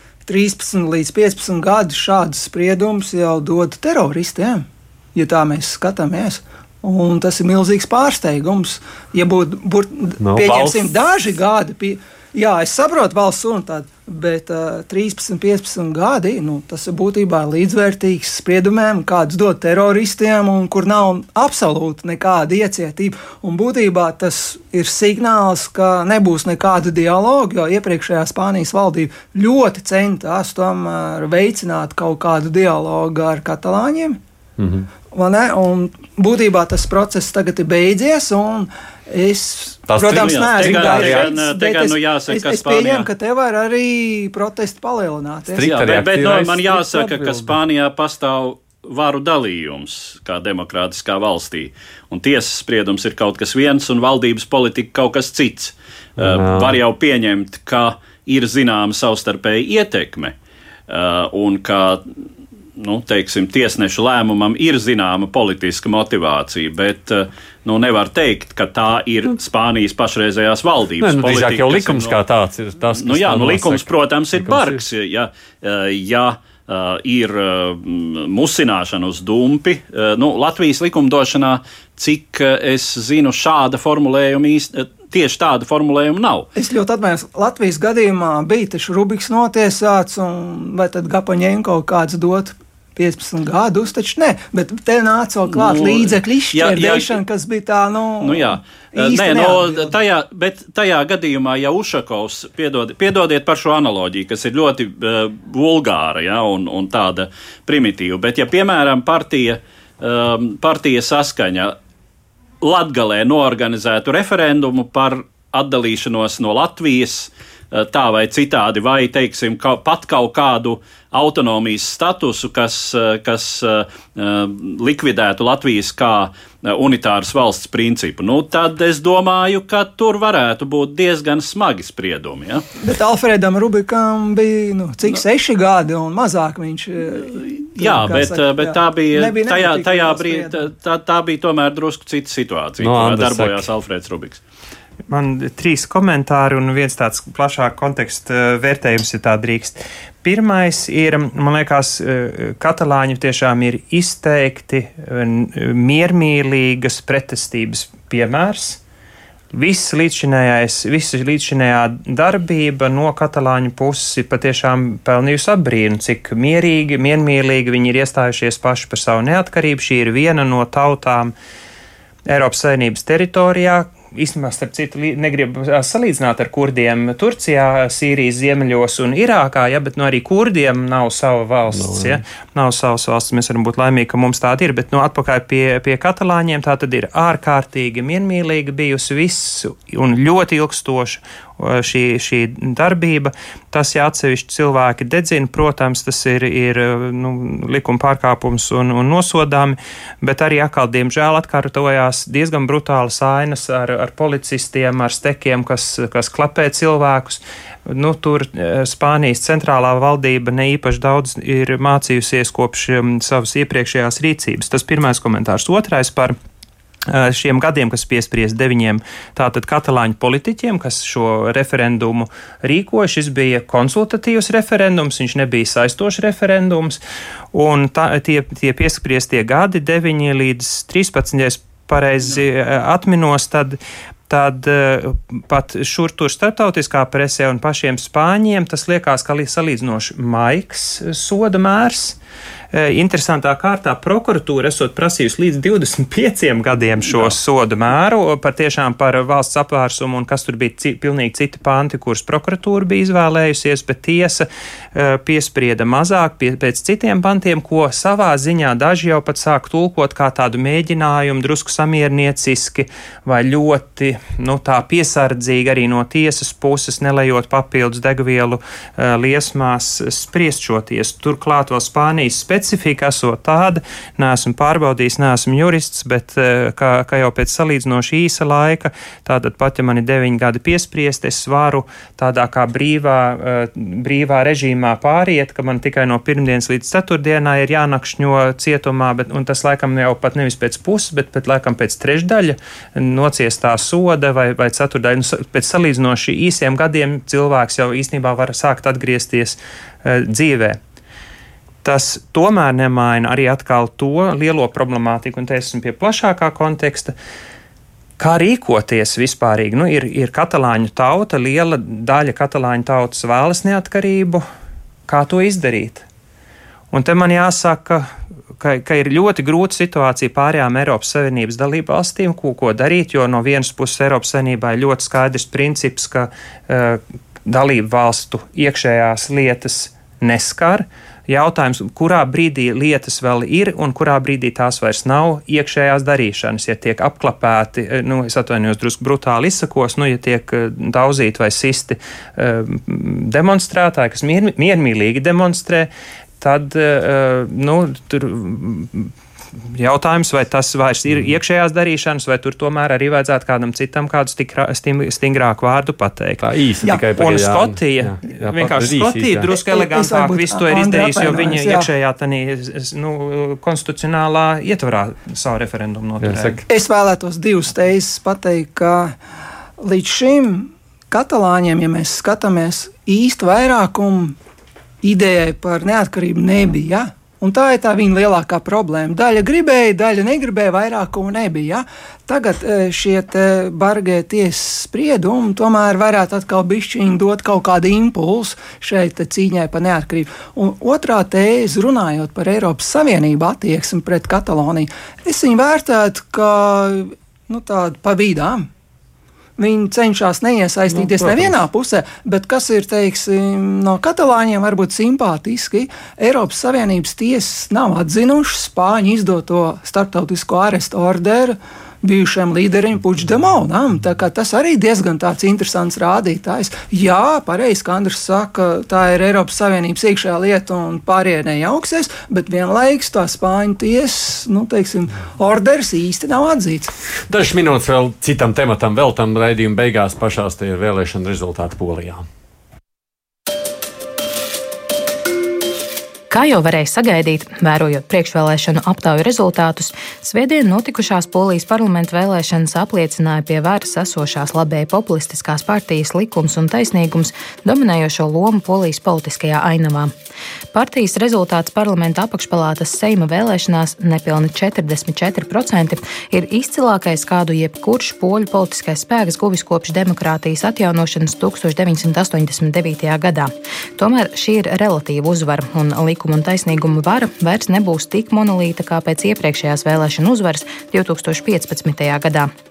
13 līdz 15 gadus šādus spriedumus jau dod teroristiem, ja tā mēs skatāmies. Un tas ir milzīgs pārsteigums. Ja būtu, būt, no, pieņemsim, valsts. daži gadi, pie, Jā, es saprotu valsts tādu, bet uh, 13, 15 gadi nu, tas ir būtībā līdzvērtīgs spriedumiem, kādus dod teroristiem, un kur nav absolūti nekāda iecietība. Un būtībā tas ir signāls, ka nebūs nekāda dialoga, jo iepriekšējā Spānijas valdība ļoti centās tomēr veicināt kaut kādu dialogu ar katalāņiem. Mm -hmm. Un būtībā tas process tagad ir beidzies, un es, Tas protams, neesmu gājis. Tagad, nu, jāsaka, es, es pieņemu, ka te var arī protesti palielināties. Jā, bet, bet no, man jāsaka, ka Spānijā pastāv varu dalījums, kā demokrātiskā valstī. Un tiesas spriedums ir kaut kas viens, un valdības politika kaut kas cits. Uh, var jau pieņemt, ka ir zināma savstarpēja ietekme, uh, un ka nu, teiksim, tiesnešu lēmumam ir zināma politiska motivācija, bet eh, nu, nevar teikt, ka tā ir nu. Spānijas pašreizējās valdības. Nē, nu, politika, jau likums no, kā tāds ir tas, nu, jā, nu, likums, protams, ir bargs. Ja, eh, ja, Uh, ir uh, musināšana uz dumpi. Uh, nu, Latvijas likumdošanā, cik uh, es zinu, šāda formulējuma. Uh, tieši tādu formulējumu nav. Es ļoti atvainojos. Latvijas gadījumā bija taču Rubiks notiesāts, un vai tad Gapaņēnko kāds dot 15 gadus, taču ne. Bet te nāca vēl klāt nu, līdzekļu izšķirdēšana, kas bija tā, nu. nu jā. Nē, no, tajā, bet tajā gadījumā, ja Ušakovs, piedod, piedodiet par šo analoģiju, kas ir ļoti uh, vulgāra ja, un, un tāda primitīva, bet ja, piemēram, partija, um, partija saskaņa Latgalē noorganizētu referendumu par atdalīšanos no Latvijas, tā vai citādi, vai teiksim, ka, pat kaut kādu autonomijas statusu, kas, kas likvidētu Latvijas kā unitāras valsts principu, nu, tad es domāju, ka tur varētu būt diezgan smagi spriedumi. Ja? Bet Alfredam Rubikam bija nu, cik nu, seši gadi un mazāk viņš. Jā, bet, saka, bet jā. tā bija nebija, tajā, tajā brīdī, tā, tā bija tomēr drusku cita situācija, no, kurā darbojās saka. Alfreds Rubiks. Man ir trīs komentāri un viens tāds plašāk konteksta eh, vērtējums, ja tā drīkst. Pirmais ir, man liekas, eh, katalāņi tiešām ir izteikti eh, miermīlīgas pretestības piemērs. Viss līdzšinējais, visa līdzšinējā darbība no katalāņu puses ir patiešām pelnījusi apbrīnu, cik mierīgi, miermīlīgi viņi ir iestājušies paši par savu neatkarību. Šī ir viena no tautām Eiropas Savienības teritorijā, īstenībā, starp citu, negribu salīdzināt ar kurdiem Turcijā, Sīrijas ziemeļos un Irākā, ja, bet nu, arī kurdiem nav sava valsts. No, ja, nav savas valsts. Mēs varam būt laimīgi, ka mums tāda ir, bet nu, atpakaļ pie, pie katalāņiem tā tad ir ārkārtīgi mienmīlīga bijusi visu un ļoti ilgstoša šī, šī darbība. Tas, ja atsevišķi cilvēki dedzina, protams, tas ir, ir nu, likuma pārkāpums un, un nosodāmi, bet arī atkal, diemžēl, atkārtojās diezgan brutālas ainas ar, ar policistiem, ar stekiem, kas, kas klapē cilvēkus. Nu, tur Spānijas centrālā valdība ne īpaši daudz ir mācījusies kopš savas iepriekšējās rīcības. Tas pirmais komentārs. Otrais par šiem gadiem, kas piespriest deviņiem tātad katalāņu politiķiem, kas šo referendumu rīkoja. Šis bija konsultatīvs referendums, viņš nebija saistošs referendums, un tā, tie, tie piespriestie gadi, 9 līdz 13, pareizi atminos, tad tad pat šur tur starptautiskā presē un pašiem spāņiem tas liekas, ka salīdzinoši maigs soda mērs. Eh, interesantā kārtā prokuratūra esot prasījusi līdz 25 gadiem šo Jā. sodu mēru, patiešām par valsts apvērsumu un kas tur bija ci, pilnīgi citi panti, kurus prokuratūra bija izvēlējusies, bet tiesa uh, piesprieda mazāk pie, pēc citiem pantiem, ko savā ziņā daži jau pat sāk tulkot kā tādu mēģinājumu drusku samiernieciski vai ļoti, nu, tā piesardzīgi arī no tiesas puses, nelējot papildus degvielu uh, liesmās spriest šo tiesu. Turklāt vēl Spānijas speciālisti specifika esot tāda. Neesmu pārbaudījis, neesmu jurists, bet eh, kā, kā jau pēc salīdzinoši īsa laika, tātad pat ja man ir deviņi gadi piespriest, es varu tādā kā brīvā, eh, brīvā režīmā pāriet, ka man tikai no pirmdienas līdz ceturtdienai ir jānakšņo cietumā, bet, un tas laikam jau pat nevis pēc puses, bet, bet laikam pēc trešdaļa nociestā soda vai, vai ceturdaļa. Nu, pēc salīdzinoši īsiem gadiem cilvēks jau īstenībā var sākt atgriezties uh, dzīvē. Tas tomēr nemaina arī atkal to lielo problemātiku, un te esmu pie plašākā konteksta. Kā rīkoties vispārīgi? Nu, ir, ir katalāņu tauta, liela daļa katalāņu tautas vēlas neatkarību. Kā to izdarīt? Un te man jāsaka, ka, ka ir ļoti grūta situācija pārējām Eiropas Savienības dalību valstīm, ko, ko darīt, jo no vienas puses Eiropas Savienībā ir ļoti skaidrs princips, ka uh, dalību valstu iekšējās lietas neskar. Uh, jautājums, kurā brīdī lietas vēl ir un kurā brīdī tās vairs nav iekšējās darīšanas. Ja tiek apklapēti, eh, nu, es atvainojos drusku brutāli izsakos, nu, ja tiek eh, daudzīti vai sisti uh, demonstrētāji, kas mier, miermīlīgi demonstrē, tad nu, tur jautājums, vai tas vairs ir mhm. iekšējās darīšanas, vai tur tomēr arī vajadzētu kādam citam kādu stikrā, sting, stingrāku vārdu pateikt. Tā īsi jā. tikai par Un Skotija, jā, jā, vienkārši Skotija drusku elegantāk visu to ir izdarījusi, jo viņa jā. iekšējā tanī, nu, konstitucionālā ietvarā savu referendumu noturēja. Es vēlētos divas teizes pateikt, ka līdz šim katalāņiem, ja mēs skatāmies īstu vairākumu, idejai par neatkarību nebija. Ja? Un tā ir tā viņa lielākā problēma. Daļa gribēja, daļa negribēja, vairākumu nebija. Ja? Tagad e, šie bargie tiesas spriedumi tomēr varētu atkal bišķiņi dot kaut kādu impulsu šeit cīņai par neatkarību. Un otrā tēze, runājot par Eiropas Savienību attieksmi pret Kataloniju, es viņu vērtētu kā nu, tādu pa vidām. Viņi cenšas neiesaistīties nu, nevienā pusē, bet kas ir teiksim, no katalāņiem varbūt simpātiski. Eiropas Savienības tiesas nav atzinušas Spāņu izdoto starptautisko arestu orderu bijušajam līderim Puigdemonam. Tas arī diezgan tāds interesants rādītājs. Jā, pareizi, ka Andris saka, tā ir Eiropas Savienības iekšējā lieta un pārējie nejauksies, bet vienlaikus tā Spāņu tiesas, nu, teiksim, orders īsti nav atzīts. Dažas minūtes vēl citam tematam, vēl tam raidījuma beigās pašās tie ir vēlēšana rezultāti Polijā. Kā jau varēja sagaidīt, vērojot priekšvēlēšanu aptauju rezultātus, Svētdien notikušās Polijas parlamenta vēlēšanas apliecināja pie varas esošās labēji populistiskās partijas likums un taisnīgums dominējošo lomu Polijas politiskajā ainavā. Partijas rezultāts parlamenta apakšpalātas Seima vēlēšanās nepilni 44% ir izcilākais, kādu jebkurš poļu politiskais spēks guvis kopš demokrātijas atjaunošanas 1989. gadā. Tomēr šī ir relatīva uzvara un likuma likuma un taisnīguma vara vairs nebūs tik monolīta kā pēc iepriekšējās vēlēšanu uzvaras 2015. gadā.